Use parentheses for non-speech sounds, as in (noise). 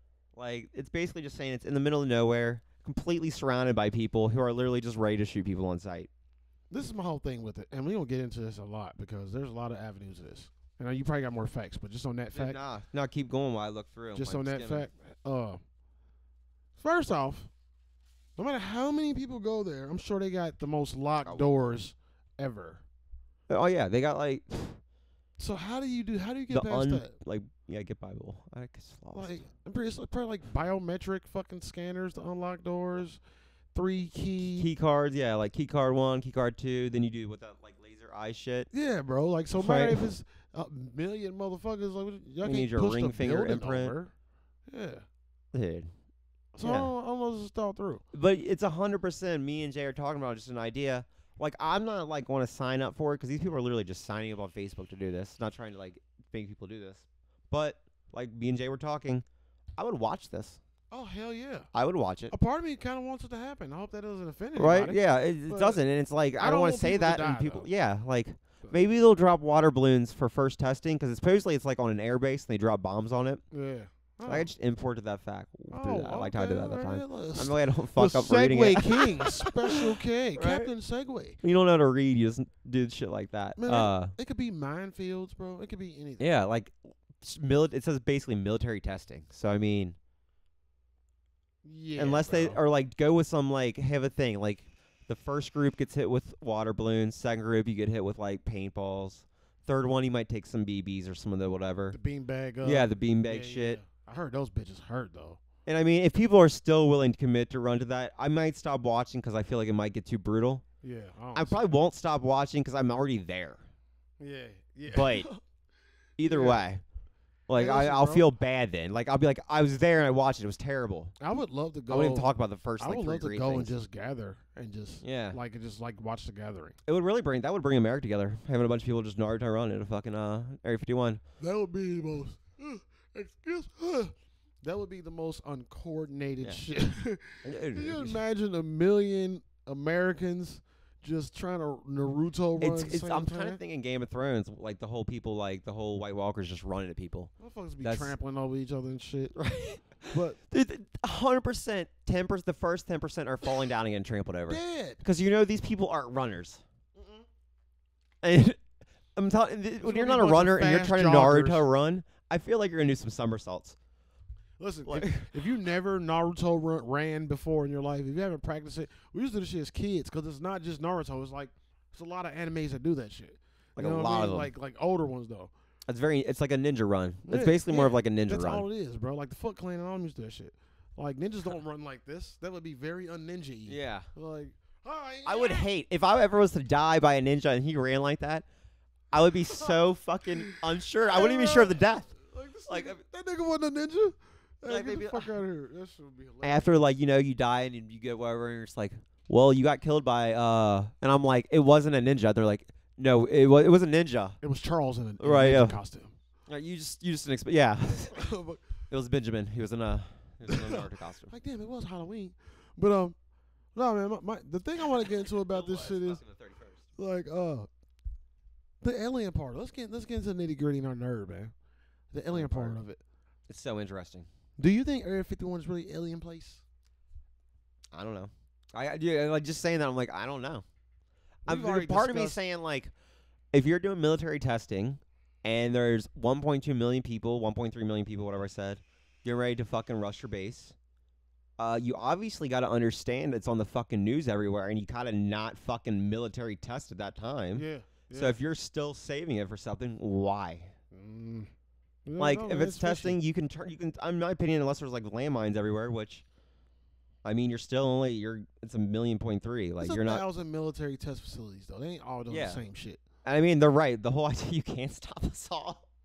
Like it's basically just saying it's in the middle of nowhere, completely surrounded by people who are literally just ready to shoot people on sight. this is my whole thing with it, and we don't get into this a lot because there's a lot of avenues to this. And uh, you probably got more facts, but just on that fact, Nah, nah, keep going while I look through. 'em, just like, on that skimming. fact, uh, first off, no matter how many people go there, I'm sure they got the most locked Oh. doors ever. Oh yeah, they got like So how do you do? How do you get (sighs) the past un that? like yeah, get Bible. I just lost. Like, I'm pretty, it's like probably like biometric fucking scanners to unlock doors. three key. Key cards, yeah, like key card one, key card two. Then you do what that like laser eye shit. Yeah, bro. Like so, Right. matter if it's a million motherfuckers, like what- y'all You can't need your push the ring finger building imprint. over. Yeah. Dude. So Yeah. I don't, I don't know if this is thought through. But it's a hundred percent. Me and Jay are talking about just an idea. Like I'm not like want to sign up for it because these people are literally just signing up on Facebook to do this. Not trying to like make people do this. But like me and Jay were talking, I would watch this. Oh hell yeah! I would watch it. A part of me kind of wants it to happen. I hope that doesn't offend anybody. Right? Yeah. It, it But doesn't, and it's like I, I don't don't want to want say people to that, and die, people, though. yeah, like But- maybe they'll drop water balloons for first testing because supposedly it's like on an airbase and they drop bombs on it. Yeah. Oh. Like, I just imported that fact. through that. I liked how I did that at the time. I'm The glad I don't fuck up reading Segway (laughs) it. King, Special (laughs) K, Captain Segway. you don't know how to read. You just do shit like that. Man, uh, It could be minefields, bro. It could be anything. yeah, like s- mili- it says basically military testing. So I mean, Yeah. unless they bro. are like go with some like have a thing like the first group gets hit with water balloons, second group you get hit with like paintballs, third one you might take some BBs or some of the whatever. the beanbag. Uh, yeah, the beanbag yeah, yeah, shit. yeah. I heard those bitches hurt though. And I mean, if people are still willing to commit to run to that, I might stop watching because I feel like it might get too brutal. Yeah. don't I see probably won't stop watching because I'm already there. it. Yeah. Yeah. But either Yeah. way, like Hey, I, listen, I'll bro. feel bad then. Like I'll be like, I was there and I watched it. It was terrible. (laughs) I would love to go. I wouldn't even talk about the first I like would three love to great go and things. just gather and just yeah, like just like watch the gathering. it would really bring that would bring America together. Having a bunch of people just Naruto run at a fucking uh Area 51. That would be the most. uh, excuse. uh. that would be the most uncoordinated Yeah. (laughs) shit. (laughs) Can you Dude, imagine a million Americans just trying to Naruto run? It's, at the it's same I'm kind time? of thinking Game of Thrones, like the whole people, like the whole White Walkers just running at people. Motherfuckers be that's- trampling over each other and shit. Right. But hundred percent, ten percent. The first ten percent are falling down and getting trampled over. dead. Because you know these people aren't runners. And (laughs) I'm telling th- when gonna you're be not a bunch a of runner and you're fast trying joggers. to Naruto run, I feel like you're gonna do some somersaults. Listen, Like- (laughs) if, if you never Naruto run, ran before in your life, if you haven't practiced it, we used to do this shit as kids because it's not just Naruto. It's like it's a lot of animes that do that shit. Like you know a what I lot mean? of them. Like like older ones though. it's very. It's like a ninja (laughs) run. It's Yeah, basically more of yeah, like a ninja That's run. (laughs) all it is, bro. Like the Foot Clan and all them used to do that shit. Like ninjas don't run like this. That would be very unninja. yeah. Like hi. I (laughs) would hate if I ever was to die by a ninja and he ran like that. I would be (laughs) so fucking unsure. I wouldn't even be sure of the death. Like, this Like, nigga, that nigga wasn't a ninja. Hey, get Like, maybe- the fuck out of here. That should be hilarious. After like you know you die and you get whatever and you're just like, well you got killed by uh and I'm like it wasn't a ninja. They're like no it was it was a ninja. It was Charles in a, in Right, a ninja yeah. costume. (laughs) Like, You just you just didn't expect yeah. But- It was Benjamin. He was in a he was in (laughs) a Naruto costume. like damn, it was Halloween. But um, no man, my, my the thing I want to get into about this shit is like uh, the alien part. Let's get let's get into the nitty gritty and our nerd, man. The alien part of it. It's so interesting. Do you think Area 51 is really alien place? I don't know. I I- yeah, like just saying that. I'm like I don't know. I'm, We've there- already part of me discussed- saying like, if you're doing military testing, and there's 1.2 million people, 1.3 million people, whatever I said, you're ready to fucking rush your base. Uh, you obviously got to understand it's on the fucking news everywhere, and you gotta not fucking military test at that time. Yeah. So if you're still saving it for something, why? Mm. You don't Like know, if man, it's fishy. testing, you can turn. You can. In my opinion, unless there's like landmines everywhere, which, I mean, you're still only you're. It's a million point three. Like There's a you're not. thousand military test facilities though. They ain't all doing Yeah. the same shit. I mean, they're right. The whole (laughs) idea you can't stop us all.